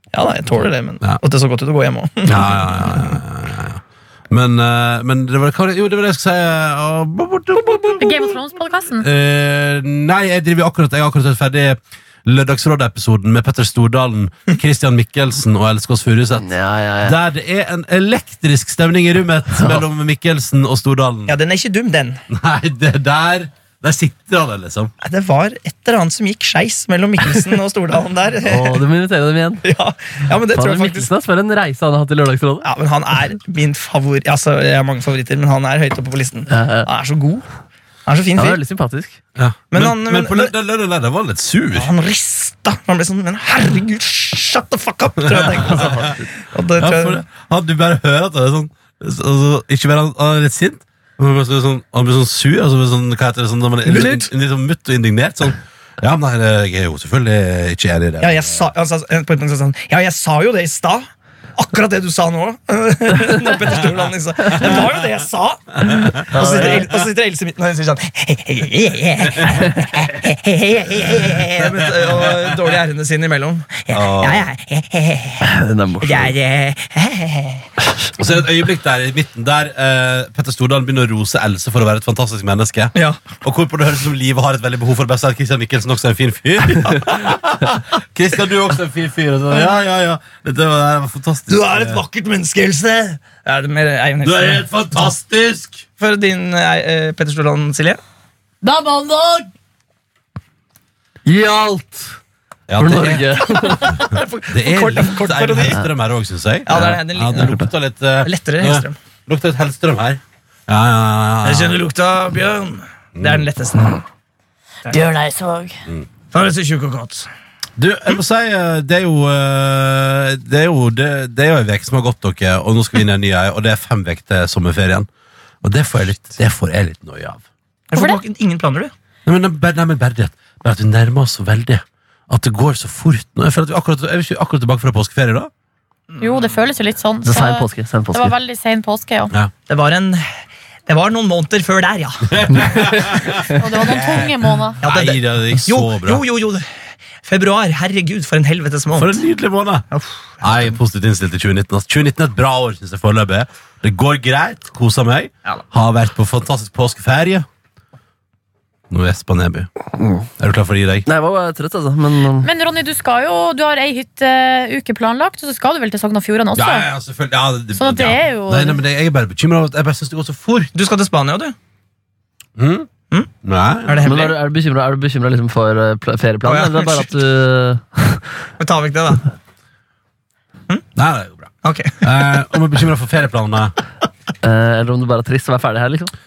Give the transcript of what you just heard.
Ja, nei, jeg tåler det, men Ja. at det så godt ut å gå hjem òg. Ja, ja, ja, ja, ja, ja. Men, eh, men det var hva, Jo, det var det jeg skulle si. eh, og- Game of Thrones-podkasten. Eh, nei, jeg driver akkurat Jeg har akkurat sett ferdig Lørdagsrådet-episoden med Petter Stordalen, Christian Mikkelsen og Elsker oss Furuseth. Ja, ja, ja. Der det er en elektrisk stemning i rommet mellom Mikkelsen og Stordalen. Ja, den er ikke dum, den. Nei, det der Der sitter han, liksom. Nei, Det var et eller annet som gikk skeis mellom Mikkelsen og Stordalen der. Å, du må invitere dem igjen. Ja, ja men det tror Fader, jeg faktisk Mikkelsen, ass, for en reise han har hatt i Lørdagsrådet. ja, men Han er min favor... Altså, jeg har mange favoritter, men han er høyt oppe på listen. Ja, ja. Han er så god. Han er så fin Han er fyr. veldig sympatisk. Ja. Men, Men men, han- men- på lørdag lørdag lørdag var han litt sur. Han rista. Han ble sånn Men herregud, shut the fuck up! Tror jeg han tenkte. Og det Ja, tror for, jeg, han, du bare hører at han er sånn altså, Ikke bare han, han er litt sint, men han blir sånn, han blir sånn sur. Altså, blir sånn, hva heter det sånn, når man er litt, Mutt. litt sånn mutt og indignert. Sånn, ja, men nei, jeg er jo selvfølgelig ikke enig i det. ja, jeg sa, altså, på et punkt sa han Ja, jeg sa jo det i stad. Akkurat det du sa nå. Når Petter Stordalen liksom Det var jo det jeg sa! Og så sitter El- og så sitter Else i midten og hun sier sånn Og dårlig ærende sine imellom. Ja, ja, Den er morsom. Det er eh, Og så er det et øyeblikk der i midten der eh, Petter Stordalen begynner å rose Else for å være et fantastisk menneske. Ja. Og hvorpå det høres ut som livet har et veldig behov for det beste. Er Christian Mikkelsen også en fin fyr? Christian, du er også en fin fyr. Og så, ja, ja, ja. Dette var, det var fantastisk. Du er et vakkert menneske, Else! Ja, det er mer Eivind Du er Else. helt fantastisk! For din eh, eh, Petter Stordalen, Silje? Det er mandag! Gi alt Ja, for det, er- Norge! det er kort- litt kort Eivind parodi. Hellstrøm her òg, syns jeg. Ja, det er- det er litt- ja, det lukter litt eh, Lettere nå- Hellstrøm. Lukter litt Hellstrøm her. Ja, ja, ja, ja, ja. lukta, Bjørn. Det er den letteste. Bjørn jeg så. Han er så tjukk og kåt. Du, jeg må si, eh, det er jo eh, Det er jo, det, det er jo en uke som har gått dere Og nå skal vi inn i en ny ei, og det er fem uker til sommerferien Og det får jeg litt, det får jeg litt nøye av Hvorfor Hvorfor det? Ingen planer, du? Nei, men, det- bare- nei, men bare det Bare at vi nærmer oss så veldig At det går så fort nå Jeg føler at vi akkurat, er vi ikke akkurat tilbake fra påskeferie da? Jo, det føles jo litt sånn. Så sein så- påske. Sein Det var påske. veldig sein påske, ja. Det var en Det var noen måneder før der, ja. Og det var noen tunge måneder. ja Nei, det, det gikk så jo, bra jo, jo, jo. Februar. Herregud, for en helvetes For måned. en nydelig måned Nei, jeg er positivt innstilt til 2019 ass. 2019 er et bra år, synes jeg foreløpig Det går greit, koser meg Ja da. Har vært på fantastisk påskeferie Nå er Espa Neby Mm. Er du klar for å gi deg? Nei, jeg var bare trøtt, altså. Men um, Men Ronny, du skal jo Du har ei hytteuke planlagt, og så skal du vel til Sogn og Fjordane også? Ja, ja, ja, selvfølgelig. Ja, det, altså. Sånn at det ja. er jo- Nei, nei, men det, Jeg er bare bekymra over at jeg bare syns det går så fort. Du skal til Spania, du? Nei. Er det men er du, hemmelig? er du bekymra, er du bekymra liksom for eh, pla- Å, ferieplanen, ja, eller er det bare at du Men Ta vekk det, da. nei, det går bra. Ok. Eh, om jeg er bekymra for ferieplanene eh, Eller om du bare er trist og er ferdig her, liksom?